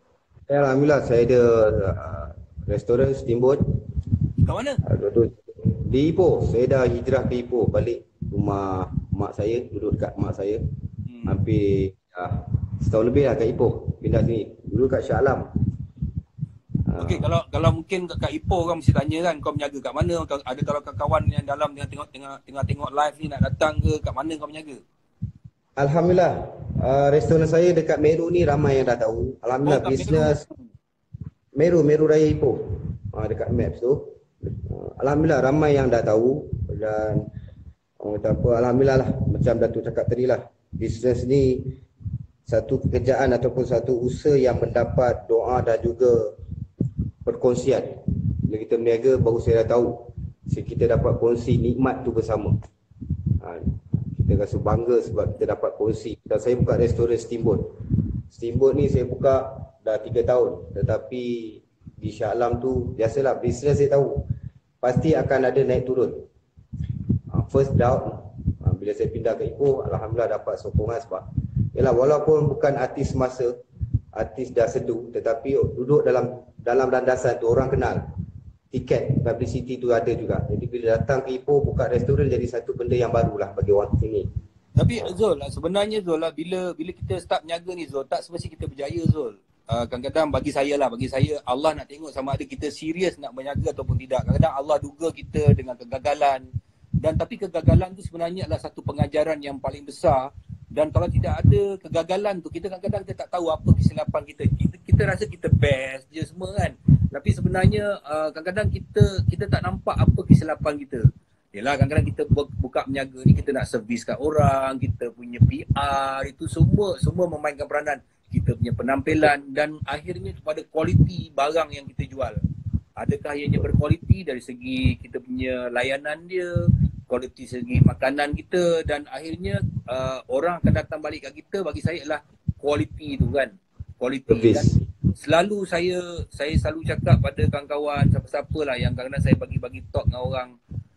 Alhamdulillah saya ada uh, restoran steamboat Kat mana? uh, di Ipoh. Saya dah hijrah ke Ipoh balik rumah mak saya, duduk dekat mak saya. Hmm. Hampir uh, setahun lebih lah kat Ipoh. Pindah sini. Dulu kat Shah Alam. Okey kalau kalau mungkin kat, kat Ipoh orang mesti tanya kan kau berniaga kat mana? Kau- Ada kalau kawan yang dalam tengah tengok tengah tengah tengok live ni nak datang ke kat mana kau berniaga? Alhamdulillah. Uh, restoran saya dekat Meru ni ramai yang dah tahu. Alhamdulillah Oh, bisnes Meru, Meru Raya Ipoh. Uh, dekat Maps tu. Uh, Alhamdulillah ramai yang dah tahu dan orang kata apa Alhamdulillah lah macam Datuk cakap tadi lah. Bisnes ni satu pekerjaan ataupun satu usaha yang mendapat doa dan juga perkongsian. Bila kita berniaga baru saya dah tahu. So, kita dapat kongsi nikmat tu bersama. Ha, kita rasa bangga sebab kita dapat kongsi. Dan saya buka restoran steamboat. Steamboat ni saya buka dah 3 tahun. Tetapi di Shah Alam tu biasalah bisnes saya tahu. Pasti akan ada naik turun. Ha, first doubt ha, bila saya pindah ke Ipoh alhamdulillah dapat sokongan sebab yalah walaupun bukan artis masa artis dah sedu tetapi duduk dalam dalam landasan tu orang kenal tiket publicity tu ada juga jadi bila datang ke Ipoh buka restoran jadi satu benda yang barulah bagi orang sini Tapi Zul, sebenarnya Zul lah bila bila kita start berniaga ni Zul, tak semesti kita berjaya Zul. Uh, kadang-kadang bagi saya lah, bagi saya Allah nak tengok sama ada kita serius nak berniaga ataupun tidak. Kadang-kadang Allah duga kita dengan kegagalan dan tapi kegagalan tu sebenarnya adalah satu pengajaran yang paling besar dan kalau tidak ada kegagalan tu kita kadang-kadang kita tak tahu apa kesilapan kita. Kita, kita rasa kita best je semua kan. Tapi sebenarnya uh, kadang-kadang kita kita tak nampak apa kesilapan kita. Yelah kadang-kadang kita bu- buka berniaga ni kita nak servis kat orang, kita punya PR itu semua semua memainkan peranan. Kita punya penampilan dan akhirnya kepada kualiti barang yang kita jual. Adakah ianya berkualiti dari segi kita punya layanan dia, kualiti segi makanan kita dan akhirnya uh, orang akan datang balik kat kita bagi saya adalah kualiti tu kan. Kualiti Service. selalu saya saya selalu cakap pada kawan-kawan siapa-siapa lah yang kadang-kadang saya bagi-bagi talk dengan orang